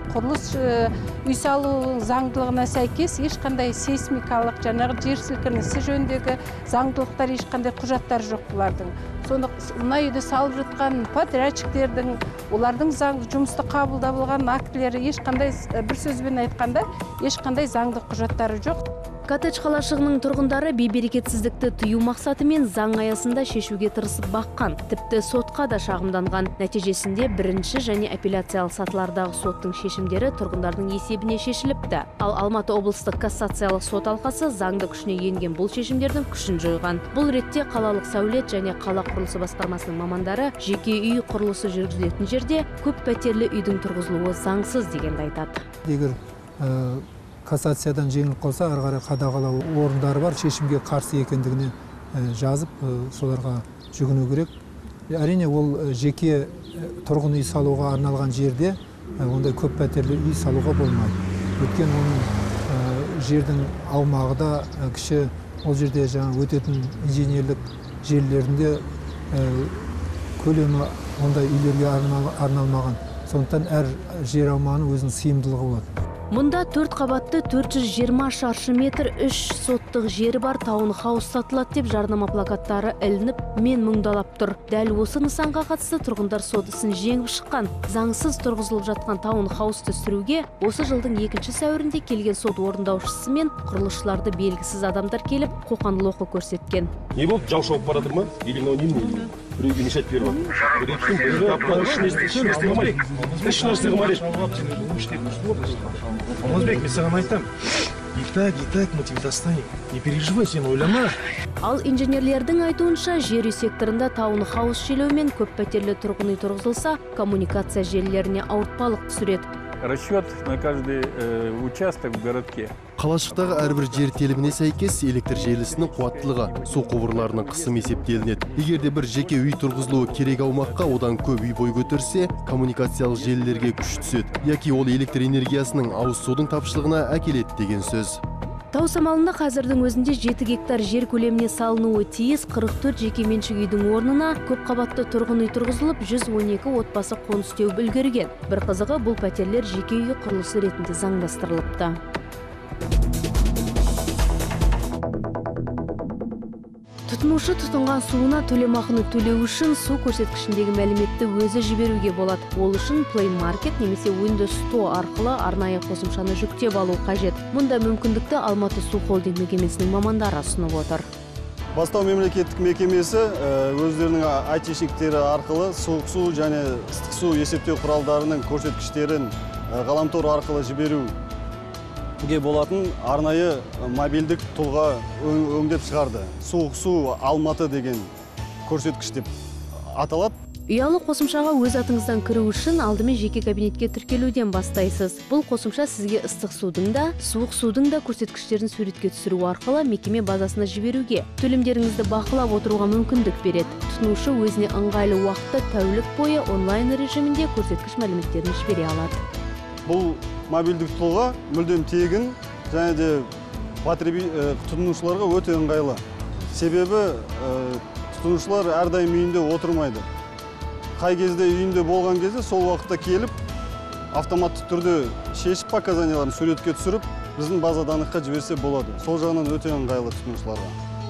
Құрылыс үй салу заңдылығына сәйкес ешқандай сейсмикалық жаңағы жер сілкінісі жөніндегі заңдылықтар ешқандай құжаттар жоқ бұлардың. Соны мына үйді салып жатқан подрядчиктердің олардың заң жұмысты қабылдап алған актілері ешқандай бір сөзбен айтқанда ешқандай заңды құжаттары жоқ. Коттедж қалашығының тұрғындары бейберекетсіздікті тыю мақсатымен заң аясында шешуге тырысып баққан. Тіпті сотқа да шағымданған. Нәтижесінде бірінші және апелляциялық сатылардағы соттың шешімдері тұрғындардың есебіне шешіліпті. Ал алматы облыстық кассациялық сот алқасы заңды күшіне енген бұл шешімдердің күшін жойған. Бұл ретте қалалық сәулет және қала құрылысы басқармасының мамандары жеке үй құрылысы жүргізілетін жерде көп пәтерлі үйдің тұрғызылуы заңсыз дегенді айтады. Егер кассациядан жеңіліп қалса ары қарай қадағалау орындары бар шешімге қарсы екендігіне жазып соларға жүгіну керек. Әрине ол жеке тұрғын үй салуға арналған жерде ондай көп пәтерлі үй салуға болмайды. Өйткені оның жердің аумағы да кіші ол жерде жаңа өтетін инженерлік желілерінде көлемі ондай үйлерге арналмаған. Сондықтан әр жер аумағының өзінің сыйымдылығы болады. Мұнда төрт қабатты 420 шаршы метр үш соттық жері бар таунхаус сатылады деп жарнама плакаттары ілініп мен мұңдалап тұр. Дәл осы нысанға қатысты тұрғындар сот ісін жеңіп шыққан. Заңсыз тұрғызылып жатқан таунхаусты сүруге осы жылдың екінші сәуірінде келген сот орындаушысы мен құрылысшыларды белгісіз адамдар келіп қоқан-лоқы көрсеткен. Не болды жау шауып бара ма или біреуге мешать беріп алмазбек мен саған айтам и так и так мы тебе достанем. Не переживай сен ойлама ал инженерлердің айтуынша жер үй секторында таунхаус желеу мен көп пәтерлі тұрғын үй тұрғызылса коммуникация желілеріне ауыртпалық түсіреді. Расчет на каждый э, участок в городке. Қалашықтағы әрбір жер теліміне сәйкес электр желісінің қуаттылығы су құбырларының қысымы есептелінеді. Егер де бір жеке үй тұрғызылуы керек аумаққа одан көп үй бой көтерсе коммуникациялық желілерге күш түседі. Яки ол электр энергиясының ауыз судың тапшылығына әкеледі деген сөз. Тау самалында қазірдің өзінде жеті гектар жер көлеміне салынуы тиіс. 44 жеке меншік үйдің орнына көп қабатты тұрғын үй тұрғызылып 112 отбасы қоныс теуіп үлгерген. Бір қызығы бұл пәтерлер жеке үй құрылысы ретінде заңдастырылыпты. Тұтынушы тұтынған суына төлемақыны төлеу үшін су көрсеткішіндегі мәліметті өзі жіберуге болады. Ол үшін play market немесе windows store арқылы арнайы қосымшаны жүктеп алу қажет. Мұндай мүмкіндікті алматы су холдинг мекемесінің мамандары ұсынып отыр. Бастау мемлекеттік мекемесі өздерінің айтишниктері арқылы суық су және ыстық су есептеу құралдарының көрсеткіштерін ғаламтор арқылы жіберу болатын арнайы мобильдік тұлға өңдеп шығарды. Суық су алматы деген көрсеткіш деп аталады. Ұялы қосымшаға өз атыңыздан кіру үшін алдымен жеке кабинетке тіркелуден бастайсыз. Бұл қосымша сізге ыстық судың да суық судың да көрсеткіштерін суретке түсіру арқылы мекеме базасына жіберуге төлемдеріңізді бақылап отыруға мүмкіндік береді. Тұтынушы өзіне ыңғайлы уақытта тәулік бойы онлайн режимінде көрсеткіш мәліметтерін жібере алады. Бұл мобильдік тұлға мүлдем тегін және де тұтынушыларға өте ыңғайлы. Себебі тұтынушылар әрдайым үйінде отырмайды. Қай кезде үйінде болған кезде сол уақытта келіп автоматты түрде шешіп показанияларын суретке түсіріп біздің база даныққа жіберсе болады. Сол жағынан өте ыңғайлы тұтынушыларға.